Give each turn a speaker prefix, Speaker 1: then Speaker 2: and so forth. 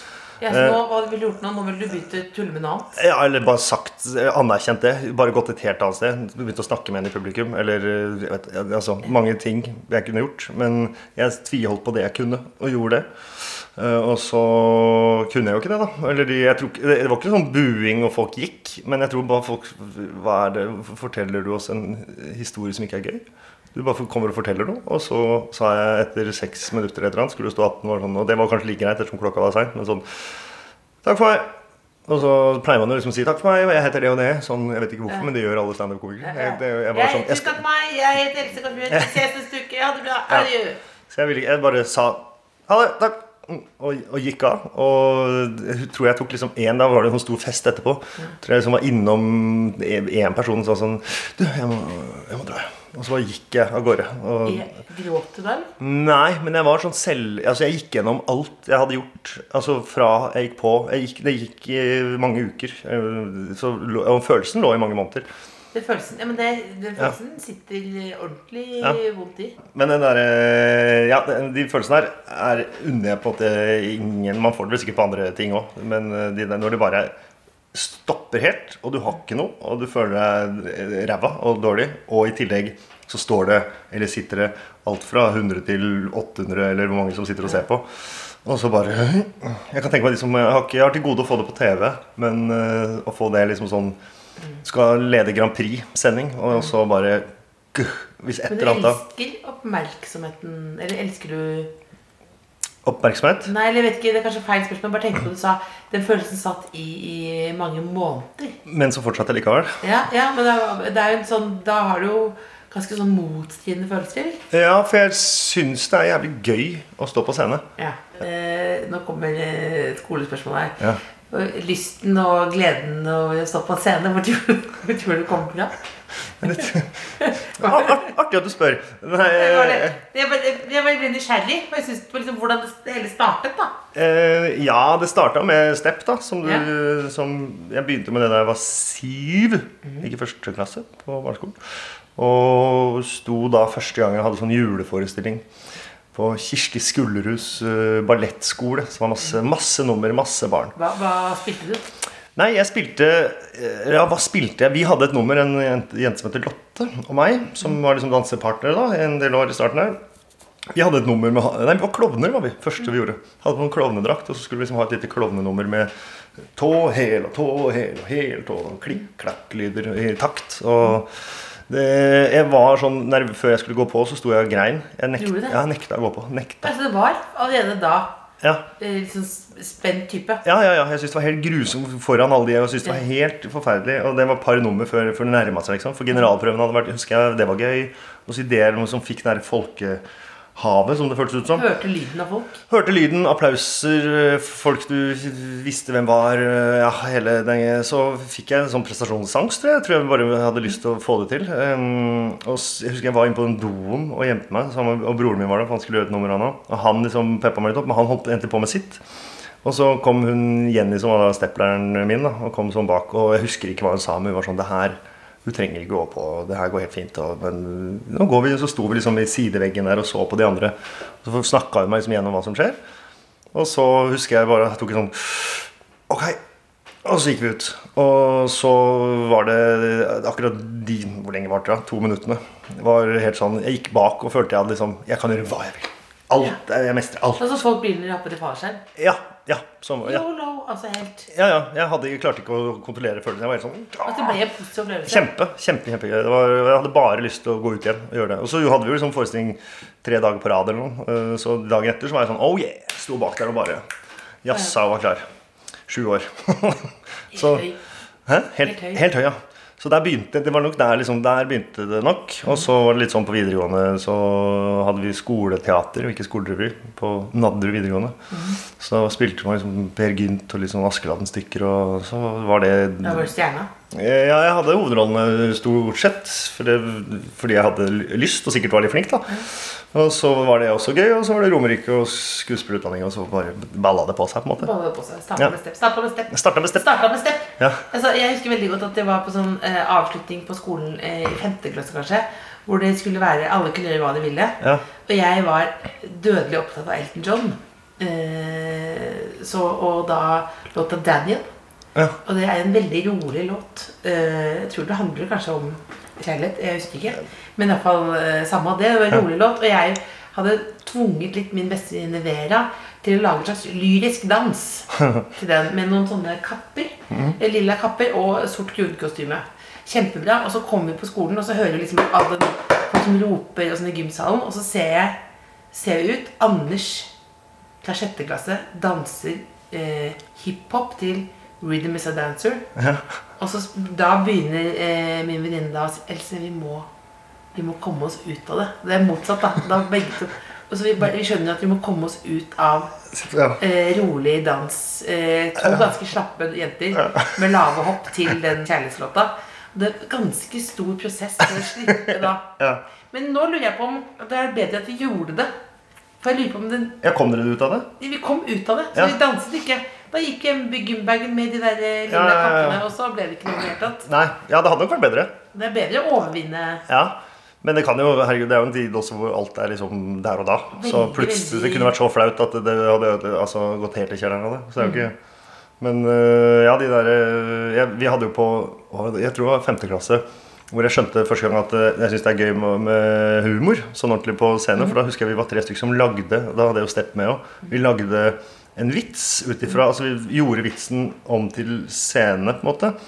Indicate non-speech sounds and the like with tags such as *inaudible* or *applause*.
Speaker 1: Ja, så
Speaker 2: eh,
Speaker 1: nå, Hva ville du gjort nå? Nå ville du begynt å tulle med noe annet?
Speaker 2: Ja, eller bare sagt, anerkjent det. Bare gått et helt annet sted. Begynt å snakke med henne i publikum. Eller eh, jeg vet, altså, mange ting jeg kunne gjort. Men jeg tviholdt på det jeg kunne, og gjorde det. Eh, Og så kunne jeg jo ikke det, da. Eller de, jeg tror, ikke- det det var ikke sånn buing og folk gikk. Men jeg tror bare folk hva er det, Forteller du oss en historie som ikke er gøy? Du bare kommer og forteller noe. Og så sa jeg etter seks minutter eller et eller annet, skulle det stå 18 år sånn, og det var kanskje like greit ettersom klokka var sein, men sånn Takk for meg. Og så pleier man jo liksom å si takk for meg, og jeg heter det og det. Sånn, jeg vet ikke hvorfor, men det gjør alle standup-komikere. Jeg, det- jeg, var sånn, jeg,
Speaker 1: Tusen takk
Speaker 2: skal-
Speaker 1: meg, jeg heter Else Kåss Vi ses neste uke. Ha det bra. Adjø.
Speaker 2: så jeg, ville, ikke- jeg bare sa ha det, takk, mm, og, og gikk av. Og jeg tror jeg tok liksom én, da var det en sånn stor fest etterpå. Tror jeg liksom var innom én person og sa sånn Du, jeg må, jeg må dra. Og så bare gikk jeg av gårde. Og,
Speaker 1: Gråt du da, eller?
Speaker 2: Nei, men jeg var sånn selv Altså jeg gikk gjennom alt jeg hadde gjort Altså fra jeg gikk på jeg gikk, Det gikk i mange uker eh, så, lå- Og følelsen lå i mange måneder
Speaker 1: Den følelsen, ja, men det, den følelsen sitter ordentlig
Speaker 2: Ja.
Speaker 1: vondt i.
Speaker 2: Men den der eh, Ja, den- de følelsene her Er unner jeg på en måte ingen Man får det vel sikkert på andre ting også Men eh, de, der- når det bare stopper helt Og du har ikke noe Og du føler deg ræva og dårlig Og i tillegg så står det Eller sitter det alt fra 100 til 800 Eller hvor mange som sitter og ser på Og så bare Jeg kan tenke meg de som Jeg har, ikke, jeg har til gode å få det på TV, men eh, å få det liksom sånn
Speaker 1: Mm.
Speaker 2: Skal lede Grand Prix-sending, og så bare guh, Hvis et
Speaker 1: Men du
Speaker 2: eller annet da
Speaker 1: elsker oppmerksomheten Eller elsker du
Speaker 2: Oppmerksomhet?
Speaker 1: Nei, eller jeg vet ikke, det er kanskje feil spørsmål. Bare tenkte på det du sa. Den følelsen satt i i mange måneder.
Speaker 2: Men så fortsatte jeg likevel.
Speaker 1: Ja, ja men det er, det er jo en sånn Da har du jo ganske sånn motstridende følelser.
Speaker 2: Ja, for jeg syns det er jævlig gøy å stå på scene. *laughs*
Speaker 1: Ja. Eh, nå kommer eh, et skolespørsmål her.
Speaker 2: Ja.
Speaker 1: Og Lysten og gleden over å stå på en scene, hvor tror, hvor tror du det kommer fra?
Speaker 2: Ah, art, artig at du spør. Nei,
Speaker 1: Det var det.
Speaker 2: Eh.
Speaker 1: Jeg bare- jeg bare ble nysgjerrig på jeg synes, på liksom, hvordan det hele startet. da
Speaker 2: Eh, ja, det starta med step, da. Som du,
Speaker 1: Ja. Mhm.
Speaker 2: som jeg begynte med det da jeg var syv. Ikke første klasse på barneskolen. Og sto da første gang jeg hadde sånn juleforestilling på Kirsti Skullerhus eh, ballettskole. Som var masse, masse nummer, masse barn.
Speaker 1: Hva, hva spilte du?
Speaker 2: Nei, jeg spilte eh, Ja, hva spilte jeg? Vi hadde et nummer, en jente, jente som heter Lotte og meg,
Speaker 1: Mm.
Speaker 2: som var liksom dansepartnere da, en del år i starten her. Vi hadde et nummer med ha- Nei, vi var klovner, var vi. Første
Speaker 1: Mm.
Speaker 2: vi gjorde. Hadde på en klovnedrakt, og så skulle vi liksom ha et lite klovnenummer med tå, hæl og tå, hæl og hæl, tå, og klikk-klakk-lyder i eh, takt. Og det, jeg var sånn nerv, Før jeg skulle gå på, så sto jeg og grein. Jeg nekta,
Speaker 1: Gjorde du det?
Speaker 2: ja, jeg nekta å gå på. Nekta.
Speaker 1: Altså, det var allerede da
Speaker 2: Ja,
Speaker 1: eh, liksom spent type.
Speaker 2: Ja, ja, ja. Jeg syntes det var helt grusomt foran alle de. Jeg syntes det var helt forferdelig. Og det var et par nummer før, før det nærma seg, liksom. For generalprøven hadde vært, husker jeg, det var gøy. Og så ideer noe som fikk den der folke... havet, som det føltes ut som.
Speaker 1: Hørte lyden av folk.
Speaker 2: Hørte lyden, applauser, folk du visste hvem var ja, hele den, Så fikk jeg en sånn prestasjonsangst, tror jeg. Jeg tror jeg bare hadde lyst til å få det til. Um, og s- Jeg husker jeg var inne på den doen og gjemte meg, sammen, og broren min var der, for han skulle gjøre et nummer, han også. Og han liksom peppa meg litt opp, men han holdt endte på med sitt. Og så kom hun Jenny, som var da stepleren min, da, og kom sånn bak. Og jeg husker ikke hva hun sa, men hun var sånn Det her du trenger ikke gå på, det her går helt fint. Og, men nå går vi, så sto vi liksom i sideveggen der og så på de andre. Så snakka hun meg liksom gjennom hva som skjer. Og så husker jeg bare jeg tok en sånn Ok. Og så gikk vi ut. Og så var det akkurat de Hvor lenge varte det? da? To minuttene. Det var helt sånn, Jeg gikk bak og følte jeg hadde liksom Jeg kan gjøre hva jeg vil. Alt, Jeg mestrer alt.
Speaker 1: Altså Folk begynner å rappe til far seg.
Speaker 2: Ja. ja, sånn, ja.
Speaker 1: Yolo, altså helt
Speaker 2: Ja, ja. Jeg hadde, jeg klarte ikke å kontrollere følelsen. Jeg var helt sånn
Speaker 1: At det ble en positiv opplevelse.
Speaker 2: Kjempe, kjempe, kjempegøy. Det var, jeg hadde bare lyst til å gå ut igjen og gjøre det. Og så hadde vi jo liksom forestilling tre dager på rad eller noe. Eh, Så dagen etter så var jeg sånn oh yeah! Sto bak der og bare jazza og var klar. Sju år. *laughs* så,
Speaker 1: Høy.
Speaker 2: Hæ? Helt,
Speaker 1: Helt høy.
Speaker 2: helt høy, ja. Så der begynte det var nok der, liksom, der begynte det nok.
Speaker 1: Mm.
Speaker 2: Og så var det litt sånn på videregående så hadde vi skoleteater og ikke skolerevy på Nadderud videregående.
Speaker 1: Mm.
Speaker 2: Så spilte man liksom Per Gynt og litt sånn Askeladden-stykker, og så var det
Speaker 1: Da var det stjerna.
Speaker 2: Eh, Ja, jeg hadde hovedrollene stort sett for det, fordi jeg hadde l- lyst og sikkert var litt flink. da Og så var det også gøy, og så var det Romerike og skuespillerutdanning, og så bare balla det på seg. på en måte
Speaker 1: Balla det på seg.
Speaker 2: Ja.
Speaker 1: Starta med step. Starta med step.
Speaker 2: Jeg starta med step.
Speaker 1: Starta med step.
Speaker 2: Ja.
Speaker 1: Altså, jeg husker veldig godt at det var på sånn eh, avslutning på skolen eh, i femte klasse, kanskje. Hvor det skulle være Alle kunne gjøre hva de ville.
Speaker 2: Ja.
Speaker 1: Og jeg var dødelig opptatt av Elton John. Eh, så, og da låta 'Daniel'.
Speaker 2: Ja.
Speaker 1: Og det er en veldig rolig låt. Eh, jeg tror det handler kanskje om kjærlighet. Jeg husker ikke. Men iallfall eh, samme av det. Det var en rolig låt. Og jeg hadde tvunget litt min bestevenninne Vera til å lage en slags lyrisk dans til den. Med noen sånne kapper. eh, Lilla kapper og sort grunnkostyme. Kjempebra. Og så kommer vi på skolen, og så hører vi liksom alle de folk som roper og sånn i gymsalen. Og så ser jeg, ser jeg ut Anders fra sjette klasse danser eh, hiphop til Rhythm is a Dancer. Og så sp- da begynner eh, min venninne da å si Else, vi må, vi må komme oss ut av det. Det er motsatt, da. da begge to. Og så vi, bare, vi skjønner jo at vi må komme oss ut av
Speaker 2: Ja.
Speaker 1: eh, rolig dans. Eh, to ganske slappe jenter med lave hopp til den kjærlighetslåta. Det er en ganske stor prosess for å slippe da.
Speaker 2: Ja.
Speaker 1: Men nå lurer jeg på om det er bedre at vi gjorde det. For jeg lurer på om den
Speaker 2: Ja, Kom dere ut av det?
Speaker 1: vi kom ut av det, så
Speaker 2: Ja.
Speaker 1: vi danset ikke. Da gikk jeg med gymbagen med de der eh, lilla
Speaker 2: Ja, ja, ja.
Speaker 1: kappene, og så ble det ikke noe i det hele tatt.
Speaker 2: Nei. Ja, det hadde nok vært bedre.
Speaker 1: Det er bedre å overvinne
Speaker 2: Ja, men det kan jo, herregud, det er jo en tid også hvor alt er liksom der og da. Så
Speaker 1: Veldig,
Speaker 2: plutselig det
Speaker 1: veldig.
Speaker 2: kunne vært så flaut at det hadde øde- altså, gått helt i kjelleren av det. Så det er jo ikke... Men øh, ja, de der øh, jeg, Vi hadde jo på hva- Jeg tror det var femte klasse. Hvor jeg skjønte første gang at øh, jeg syns det er gøy med, med humor. Sånn ordentlig på scenen. For da husker jeg vi var tre stykker som lagde Da hadde jeg jo Stepp med òg. Vi lagde en vits ut ifra Altså vi gjorde vitsen om til scene, på en måte.